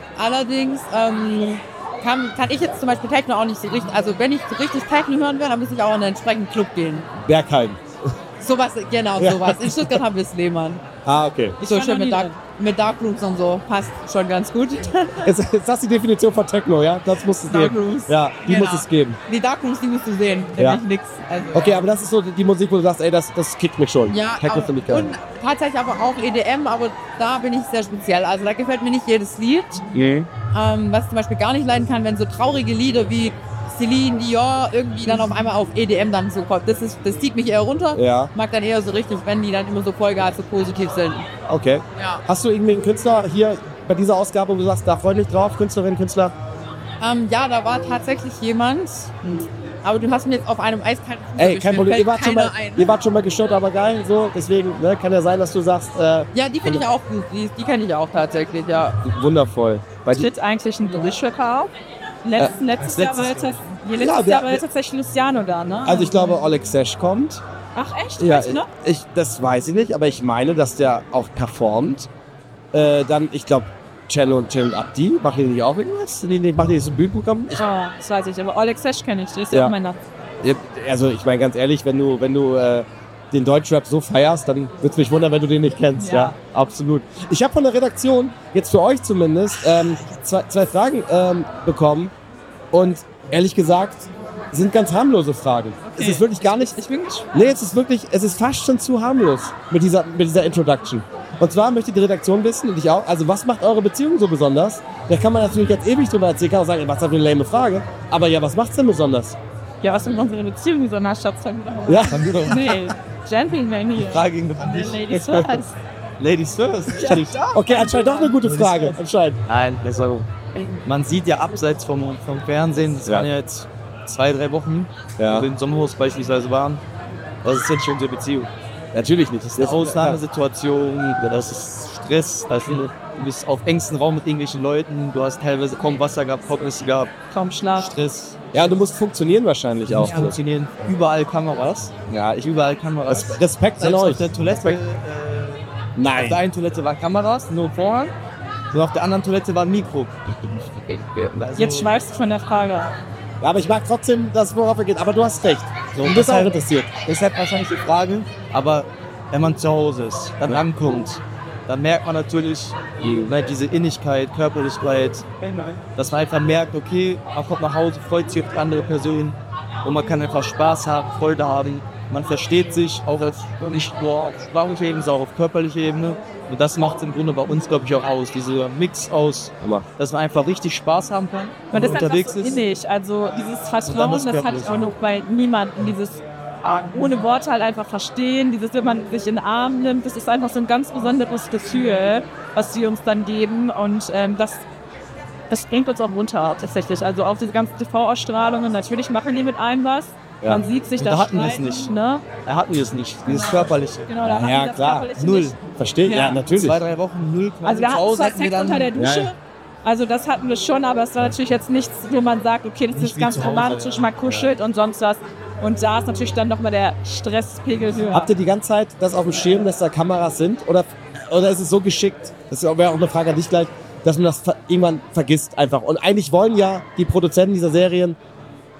Allerdings ähm, kann, kann ich jetzt zum Beispiel Techno auch nicht so richtig. Also wenn ich so richtig Techno hören will, dann muss ich auch in einen entsprechenden Club gehen. Bergheim? Sowas, genau, Ja. sowas. In Stuttgart haben wir es Lehmann. Ah, okay. So war schön noch nie mit, Dark, drin. mit Darkrooms und so. Passt schon ganz gut. Ist, ist das die Definition von Techno, ja? Das muss es Dark geben. Rooms. Ja, die Genau. muss es geben. Die Darkrooms, die musst du sehen. Da Ja. bin ich nix. Also, Okay, aber das ist so die Musik, wo du sagst, ey, das, das kickt mich schon. Ja, Techno aber, finde ich geil. und tatsächlich aber auch EDM, aber da bin ich sehr speziell. Also da gefällt mir nicht jedes Lied. Ähm, was ich zum Beispiel gar nicht leiden kann, wenn so traurige Lieder wie Celine Dior irgendwie dann auf einmal auf EDM dann so kommt. Das, ist, das zieht mich eher runter. Ja, Mag dann eher so richtig, wenn die dann immer so Vollgas so positiv sind. okay. Ja. Hast du irgendwie einen Künstler hier bei dieser Ausgabe, wo du sagst, da freue ich mich drauf, Künstlerin, Künstler? Ähm, ja, da war tatsächlich jemand, aber du hast mir jetzt auf einem eiskalten Fuß Ey, erwischt. kein Mir Problem. fällt Ihr wart, schon keiner mal, ein. ihr wart schon mal gestört, aber geil. So, deswegen ne, kann ja sein, dass du sagst, äh, Ja, die finde ich auch gut. Die, die kenne ich auch tatsächlich, ja. wundervoll. Bei dir- Tritt eigentlich ein Deutschrapper auf? Letztes, Äh, letztes, Jahr, war letztes jetzt, ja, letztes wir- Jahr war wir- jetzt tatsächlich Luciano da, ne? also ich glaube, Oleg Sesh kommt. Ach echt? Ja, Weißt du noch? ich, das weiß ich nicht, aber ich meine, dass der auch performt. Äh, dann, ich glaube, Cello und Cello und Abdi, machen die nicht auch irgendwas? Die, die machen die so ein Bühnenprogramm? Ich, Oh, das weiß ich, aber Oleg Sesh kenne ich, der ist Ja. ja auch mein Name. also ich meine ganz ehrlich, wenn du, wenn du äh, den Deutschrap so feierst, dann würde es mich wundern, wenn du den nicht kennst. Ja, Ja. absolut. Ich habe von der Redaktion, jetzt für euch zumindest, ähm, zwei, zwei Fragen ähm, bekommen. Und ehrlich gesagt, sind ganz harmlose Fragen. Es ist wirklich gar nicht. Ich bin gespannt. Nee, es ist wirklich, es ist fast schon zu harmlos mit dieser, mit dieser Introduction. Und zwar möchte die Redaktion wissen, und ich auch, also was macht eure Beziehung so besonders? Da kann man natürlich jetzt ewig drüber erzählen, kann auch sagen, was ist das für eine lame Frage. Aber ja, was macht's denn besonders? Ja, was mit unserer Beziehung, dieser Nachschaftsfang? Ja, Nee, Gentleman hier. Frage ging an dich. Ladies first. Ladies first. okay, anscheinend doch eine gute Frage, anscheinend. Nein, das war gut. Man sieht ja abseits vom, vom Fernsehen, das Ja. waren ja jetzt zwei, drei Wochen, wo wir im Sommerhaus beispielsweise waren. Was ist denn schon unsere Beziehung? natürlich nicht. Das Das ist eine Ausnahmesituation, das ist Stress, das ist, du bist auf engstem Raum mit irgendwelchen Leuten, du hast teilweise kaum Wasser gehabt, Trocknis gehabt, Kaum Schlaf. Stress, Ja, du musst funktionieren wahrscheinlich auch. nicht funktionieren, überall Kameras, Ja, ich, überall Kameras. Respekt an Selbst euch. auf der Toilette, äh, auf Nein. der einen Toilette waren Kameras, nur vorne, und auf der anderen Toilette war ein Mikro. Also- Jetzt schweifst du von der Frage. ab. Aber ich mag trotzdem das, worauf er geht. Aber du hast recht. So, Du bist auch deshalb, interessiert. deshalb wahrscheinlich die Frage, aber wenn man zu Hause ist, dann ankommt, dann merkt man natürlich ne, diese Innigkeit, Körperlichkeit, dass man einfach merkt, okay, man kommt nach Hause, freut sich auf die andere Person und man kann einfach Spaß haben, Freude haben. Man versteht sich auch als, nicht nur auf sprachlicher Ebene, sondern auch auf körperlicher Ebene. Und das macht es im Grunde bei uns, glaube ich, auch aus. Dieser Mix aus, Aber dass man einfach richtig Spaß haben kann, wenn man Man ist einfach unterwegs so ist. innig. Also dieses Vertrauen, muss das hatte ich körperlich. auch noch bei niemandem. Dieses ohne Worte halt einfach verstehen, dieses, wenn man sich in den Arm nimmt, das ist einfach so ein ganz besonderes Gefühl, was sie uns dann geben. Und ähm, das, das bringt uns auch runter tatsächlich. Also auch diese ganzen TV-Ausstrahlungen, natürlich machen die mit einem was. Ja. Man sieht sich Da das hatten wir es streiten, nicht. Ne? Da hatten wir es nicht, dieses Körperliche. Genau, da hatten wir Ja, das klar. Körperliche Null. nicht. Verstehe? Ja, Ja. natürlich. Zwei, drei Wochen, null Quadrat. Also wir Zu hatten Hause zwar hatten wir Sex unter der dann Dusche. Ja, ja. Also das hatten wir schon, aber es war natürlich jetzt nichts, wo man sagt, okay, das ist wie ganz zu Hause, romantisch, ja. mal kuschelt und sonst was. Und da ist natürlich dann nochmal der Stresspegel höher. Habt ihr die ganze Zeit das auf dem Schirm, dass da Kameras sind? Oder, oder ist es so geschickt? Das wäre auch eine Frage an dich gleich. dass man das ver irgendwann vergisst einfach. Und eigentlich wollen ja die Produzenten dieser Serien,